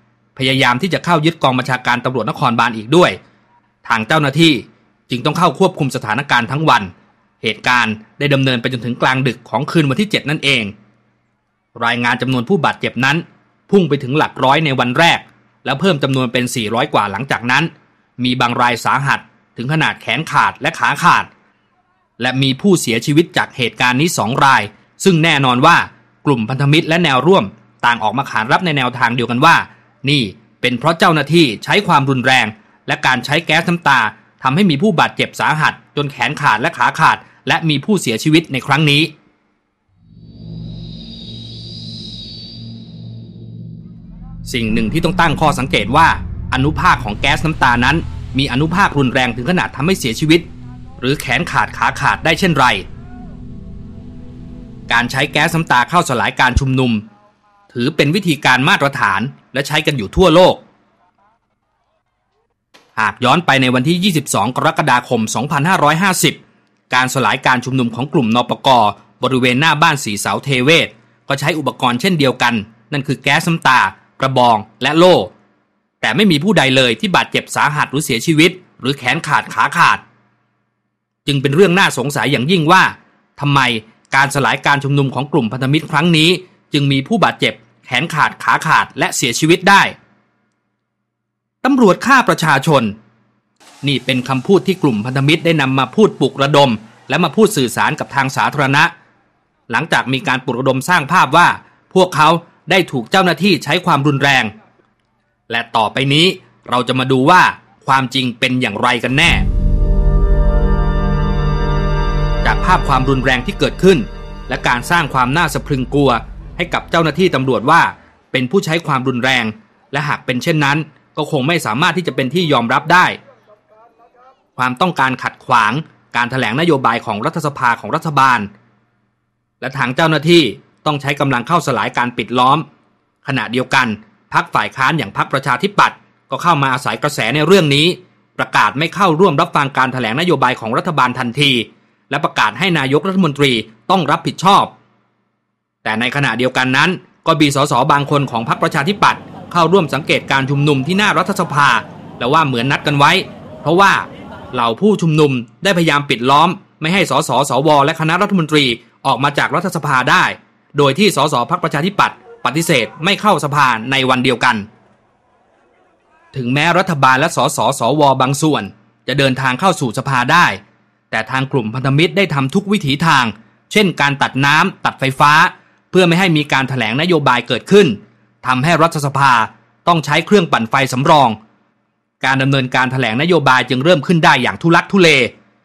พยายามที่จะเข้ายึดกองบัญชาการตำรวจนครบาลอีกด้วย ทางเจ้าหน้าที่จึงต้องเข้าควบคุมสถานการณ์ทั้งวัน เหตุการณ์ได้ดำเนินไปจนถึงกลางดึกของคืนวันที่ 7 นั่นเอง รายงานจำนวนผู้บาดเจ็บนั้น พุ่งไปถึงหลักร้อยในวันแรก แล้วเพิ่มจำนวนเป็น 400 กว่าหลังจากนั้น มีบางรายสาหัสถึงขนาดแขนขาดและขาขาด และมีผู้เสียชีวิตจากเหตุการณ์นี้สองราย ซึ่งแน่นอนว่ากลุ่มพันธมิตรและแนวร่วม ต่างออกมาขานรับในแนวทางเดียวกันว่า นี่เป็นเพราะเจ้าหน้าที่ใช้ความรุนแรง และการใช้แก๊สน้ำตาทำให้มีผู้บาดเจ็บสาหัส จนแขนขาดและขาขาด และมีผู้เสียชีวิตในครั้งนี้ สิ่งหนึ่งที่ต้องตั้งข้อสังเกตว่า อนุภาคของแก๊สน้ำตานั้น มีอนุภาครุนแรงถึงขนาดทำให้เสียชีวิต หรือแขนขาดขาขาดได้เช่นไร การใช้แก๊สน้ำตาเข้าสลายการชุมนุม ถือเป็นวิธีการมาตรฐานและใช้กันอยู่ทั่วโลก หากย้อนไปในวันที่ 22 กรกฎาคม 2550 การสลายการชุมนุมของกลุ่มนปกบริเวณหน้าบ้านสีเสาเทเวศ ก็ใช้อุปกรณ์เช่นเดียวกัน นั่นคือแก๊สน้ำตา กระบอง และโล่ แต่ไม่มีผู้ใดเลยที่บาดเจ็บสาหัสหรือเสียชีวิต หรือแขนขาดขาขาด จึงเป็นเรื่องน่าสงสัยอย่างยิ่งว่าทำไมการสลายการชุมนุมของกลุ่มพันธมิตรครั้งนี้ จึงมีผู้บาดเจ็บ แขนขาดขาขาดและเสียชีวิตได้ ตำรวจฆ่าประชาชน นี่เป็นคำพูดที่กลุ่มพันธมิตรได้นำมาพูดปลุกระดม และมาพูดสื่อสารกับทางสาธารณะ หลังจากมีการปลุกระดมสร้างภาพว่า พวกเขาได้ถูกเจ้าหน้าที่ใช้ความรุนแรง และต่อไปนี้เราจะมาดูว่าความจริงเป็นอย่างไรกันแน่ จากภาพความรุนแรงที่เกิดขึ้น และการสร้างความน่าสะพรึงกลัว ให้กับเจ้าหน้าที่ตำรวจว่า เป็นผู้ใช้ความรุนแรง และหากเป็นเช่นนั้น ก็คงไม่สามารถที่จะเป็นที่ยอมรับได้ ความต้องการขัดขวาง การถแถลงนโยบายของรัฐสภาของรัฐบาล และทางเจ้าหน้าที่ต้องใช้กำลังเข้าสลายการปิดล้อม ขณะเดียวกันพักฝ่ายค้านอย่างพักประชาธิปัตย์ก็เข้ามาอาศัยกระแสในเรื่องนี้ ประกาศไม่เข้าร่วมรับฟังการถแถลงนโยบายของรัฐบาลทันที และประกาศให้นายกรัฐมนตรีต้องรับผิดชอบ แต่ในขณะเดียวกันนั้น ก็มีสสบางคนของพรรคประชาธิปัตย์เข้าร่วมสังเกตการชุมนุมที่หน้ารัฐสภา และว่าเหมือนนัดกันไว้ เพราะว่าเหล่าผู้ชุมนุมได้พยายามปิดล้อม ไม่ให้สสสวและคณะรัฐมนตรีออกมาจากรัฐสภาได้ โดยที่สสพรรคประชาธิปัตย์ปฏิเสธไม่เข้าสภาในวันเดียวกัน ถึงแม้รัฐบาลและสสสวบางส่วน จะเดินทางเข้าสู่สภาได้ แต่ทางกลุ่มพันธมิตรได้ทำทุกวิถีทาง เช่น การตัดน้ำตัดไฟฟ้า เพื่อไม่ให้มีการถแถลงนโยบายเกิดขึ้นทำให้รัฐสภาต้องใช้เครื่องปั่นไฟสำรอง การดำเนินการถแถลงนโยบายจึงเริ่มขึ้นได้อย่างทุลักทุเล